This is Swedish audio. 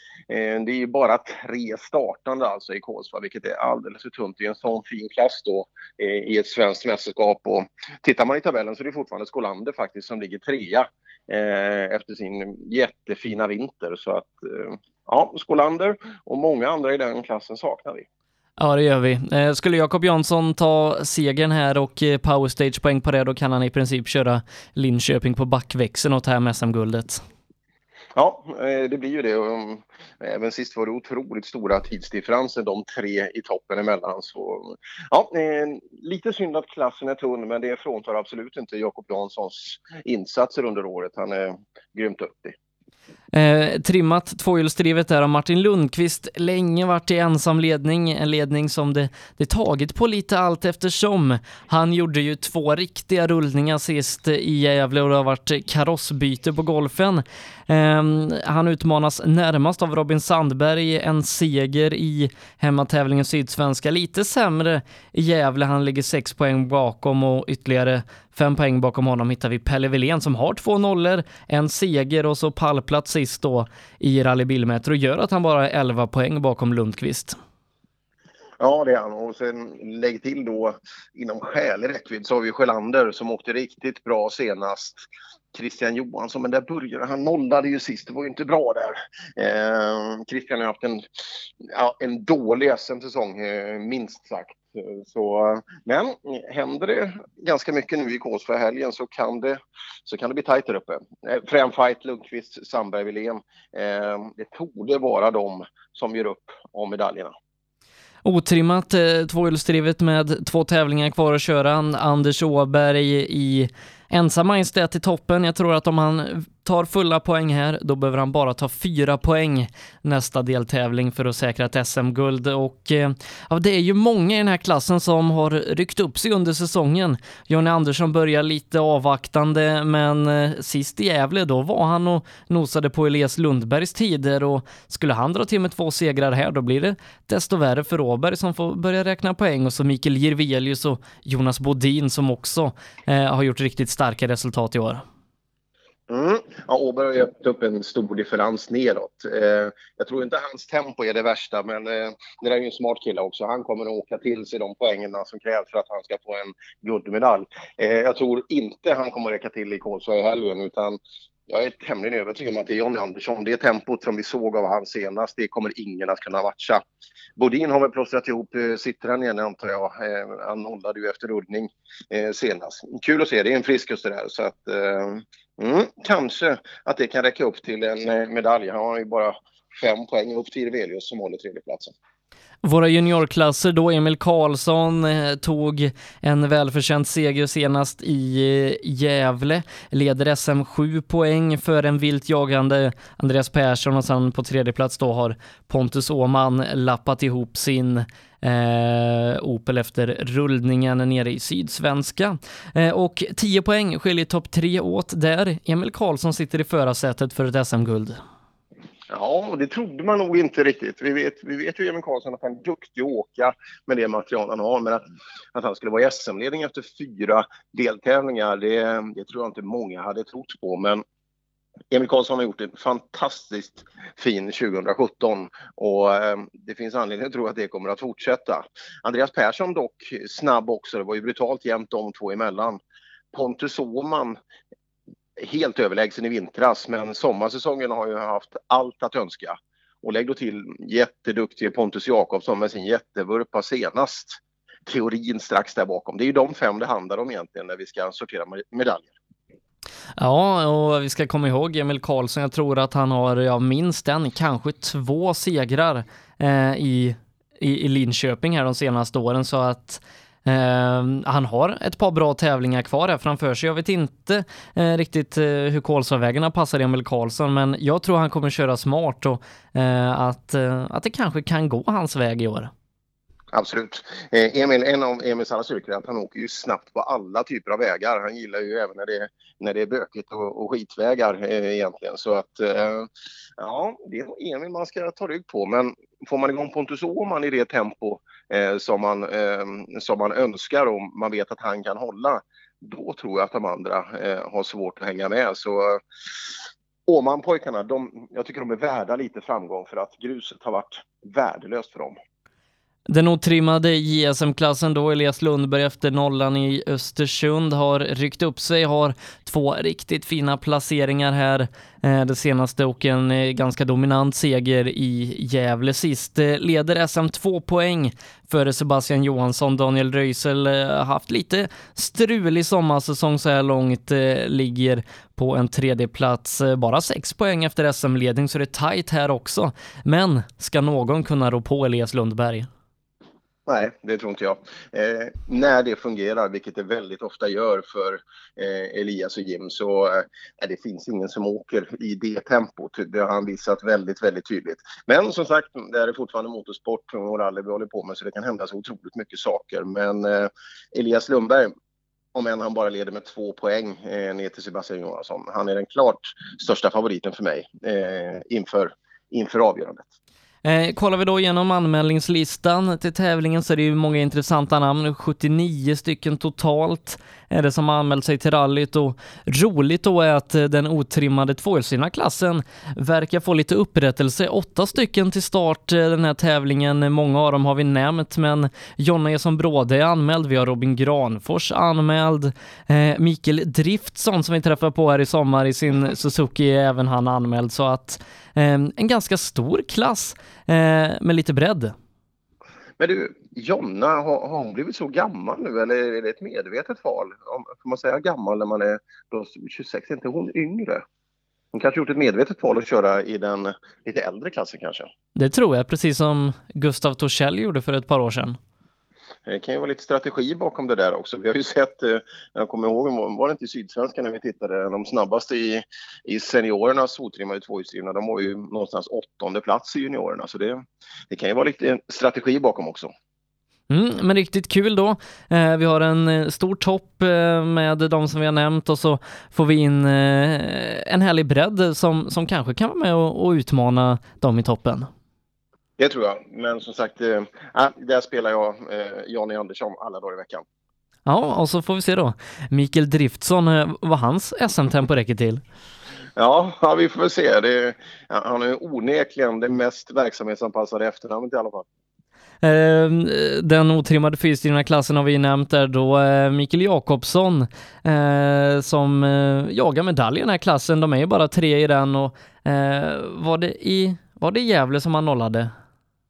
eh, det är ju bara tre startande alltså i Kolsva, vilket är alldeles för tunt i en sån fin klass då eh, i ett svenskt mästerskap. Och tittar man i tabellen så är det fortfarande Skolander faktiskt som ligger trea eh, efter sin jättefina vinter. Så att eh, ja, Skolander och många andra i den klassen saknar vi. Ja, det gör vi. Eh, skulle Jakob Jansson ta segern här och eh, powerstage-poäng på det, då kan han i princip köra Linköping på backväxeln och ta hem SM-guldet. Ja, eh, det blir ju det. Även sist var det otroligt stora tidsdifferenser de tre i toppen emellan. Så, ja, lite synd att klassen är tunn, men det fråntar absolut inte Jakob Janssons insatser under året. Han är grymt duktig. Eh, trimmat tvåhjulsdrivet där har Martin Lundqvist länge varit i ensam ledning, en ledning som det, det tagit på lite allt eftersom. Han gjorde ju två riktiga rullningar sist i Gävle och det har varit karossbyte på golfen. Eh, han utmanas närmast av Robin Sandberg, en seger i hemmatävlingen Sydsvenska. Lite sämre i Gävle, han ligger sex poäng bakom och ytterligare fem poäng bakom honom hittar vi Pelle Wilén som har två nollor, en seger och så pallplats sist då i Rally och gör att han bara är 11 poäng bakom Lundqvist. Ja, det är han. Och sen lägg till då inom skälig räckvidd så har vi Sjölander som åkte riktigt bra senast. Christian Johansson, men där började han nollade ju sist. Det var ju inte bra där. Eh, Christian har haft en, ja, en dålig SM-säsong, eh, minst sagt. Så, men händer det ganska mycket nu i Kolsva helgen så kan det, så kan det bli tajt där uppe. Eh, fight, Lundqvist, Sandberg, Wilén. Eh, det torde vara de som gör upp om medaljerna. Otrimmat eh, tvåhjulsdrivet med två tävlingar kvar att köra. Anders Åberg i ensamma i till toppen. Jag tror att om han tar fulla poäng här, då behöver han bara ta fyra poäng nästa deltävling för att säkra ett SM-guld. Och eh, ja, det är ju många i den här klassen som har ryckt upp sig under säsongen. Jonny Andersson börjar lite avvaktande, men eh, sist i Gävle, då var han och nosade på Elias Lundbergs tider och skulle han dra till med två segrar här, då blir det desto värre för Åberg som får börja räkna poäng och så Mikael Jirvelius och Jonas Bodin som också eh, har gjort riktigt starka resultat i år. Mm. Ja, Åberg har gett upp en stor differens neråt. Eh, jag tror inte hans tempo är det värsta, men eh, det är ju en smart kille också. Han kommer att åka till sig de poängerna som krävs för att han ska få en guldmedalj. Eh, jag tror inte han kommer att räcka till i Kolsva i helgen, utan jag är tämligen övertygad om att det är Johnny Andersson. Det tempot som vi såg av han senast, det kommer ingen att kunna matcha. Bodin har väl plåstrat ihop eh, sittran igen antar jag. Eh, han nollade ju efter rullning eh, senast. Kul att se, det är en friskus det där. Så att, mm, kanske att det kan räcka upp till en eh, medalj. Han har ju bara fem poäng upp till Irvelius som håller tredjeplatsen. Våra juniorklasser då, Emil Karlsson eh, tog en välförtjänt seger senast i eh, Gävle, leder SM 7 poäng för en vilt jagande Andreas Persson och sen på tredje plats då har Pontus Åman lappat ihop sin eh, Opel efter rullningen nere i Sydsvenska. Eh, och 10 poäng skiljer topp tre åt där. Emil Karlsson sitter i förarsätet för ett SM-guld. Ja, det trodde man nog inte riktigt. Vi vet, vi vet ju Emil Karlsson att han är duktig att åka med det material han har, men att, att han skulle vara i SM-ledning efter fyra deltävlingar, det, det tror jag inte många hade trott på. Men Emil Karlsson har gjort en fantastiskt fin 2017 och eh, det finns anledning att tro att det kommer att fortsätta. Andreas Persson dock snabb också, det var ju brutalt jämnt de två emellan. Pontus Åhman helt överlägsen i vintras, men sommarsäsongen har ju haft allt att önska. Och lägg då till jätteduktig Pontus Jakobsson med sin jättevurpa senast. Teorin strax där bakom. Det är ju de fem det handlar om egentligen när vi ska sortera medaljer. Ja, och vi ska komma ihåg Emil Karlsson. Jag tror att han har ja, minst en, kanske två segrar eh, i, i, i Linköping här de senaste åren, så att Uh, han har ett par bra tävlingar kvar här framför sig. Jag vet inte uh, riktigt uh, hur Kolsvavägarna passar Emil Karlsson, men jag tror han kommer köra smart och eh, att, att det kanske kan gå hans väg i år. Absolut. Eh, Emil, en av Emils alla styrkor är att han åker ju snabbt på alla typer av vägar. Han gillar ju även när det, när det är bökigt och, och skitvägar eh, egentligen. Så att eh, ja, det är Emil man ska ta rygg på. Men får man igång Pontus Åhman i det tempo eh, som, man, eh, som man önskar och man vet att han kan hålla, då tror jag att de andra eh, har svårt att hänga med. Så Åhman-pojkarna, de, jag tycker de är värda lite framgång för att gruset har varit värdelöst för dem. Den otrimmade JSM-klassen då, Elias Lundberg efter nollan i Östersund, har ryckt upp sig, har två riktigt fina placeringar här. Eh, det senaste och en eh, ganska dominant seger i Gävle sist. Eh, leder SM två poäng före Sebastian Johansson. Daniel Röisel har haft lite strulig sommarsäsong så här långt, ligger på en tredje plats. Bara sex poäng efter SM-ledning så det är tajt här också. Men ska någon kunna rå på Elias Lundberg? Nej, det tror inte jag. Eh, när det fungerar, vilket det väldigt ofta gör för eh, Elias och Jim, så eh, det finns ingen som åker i det tempot. Det har han visat väldigt, väldigt tydligt. Men som sagt, det är fortfarande motorsport och rally vi håller på med, så det kan hända så otroligt mycket saker. Men eh, Elias Lundberg, om än han bara leder med två poäng eh, ner till Sebastian Johansson, han är den klart största favoriten för mig eh, inför, inför avgörandet. Eh, kollar vi då igenom anmälningslistan till tävlingen så är det ju många intressanta namn, 79 stycken totalt är det som har anmält sig till rallyt och roligt då är att eh, den otrimmade tvåhjulsdrivna klassen verkar få lite upprättelse. Åtta stycken till start eh, den här tävlingen. Många av dem har vi nämnt, men Jonna Eson Bråde är anmäld. Vi har Robin Granfors anmäld. Eh, Mikael Driftsson som vi träffade på här i sommar i sin Suzuki är även han anmäld, så att eh, en ganska stor klass eh, med lite bredd. Men du, Jonna, har, har hon blivit så gammal nu eller är det ett medvetet val? Får man säga gammal när man är 26? Är inte hon yngre? Hon kanske gjort ett medvetet val att köra i den lite äldre klassen kanske? Det tror jag, precis som Gustav Torssell gjorde för ett par år sedan. Det kan ju vara lite strategi bakom det där också. Vi har ju sett, eh, jag kommer ihåg, var det inte i Sydsvenskan när vi tittade, de snabbaste i, i seniorernas otrimmade tvåhjulsdrivna, de var ju någonstans åttonde plats i juniorerna. Så det, det kan ju vara lite strategi bakom också. Mm, men riktigt kul då. Eh, vi har en eh, stor topp eh, med de som vi har nämnt och så får vi in eh, en härlig bredd som, som kanske kan vara med och, och utmana dem i toppen. Det tror jag, men som sagt, eh, där spelar jag eh, Jonny Andersson alla dagar i veckan. Ja, och så får vi se då. Mikael Driftsson, eh, vad hans SM-tempo räcker till. Ja, ja, vi får se. Det, han är onekligen det mest verksamhetsanpassade efternamnet i alla fall. Ehm, den otrimmade fyrhjulsdrivna klassen har vi nämnt där då eh, Mikael Jakobsson eh, som jagar medalj i den här klassen. De är ju bara tre i den och var det i var det Gävle som han nollade?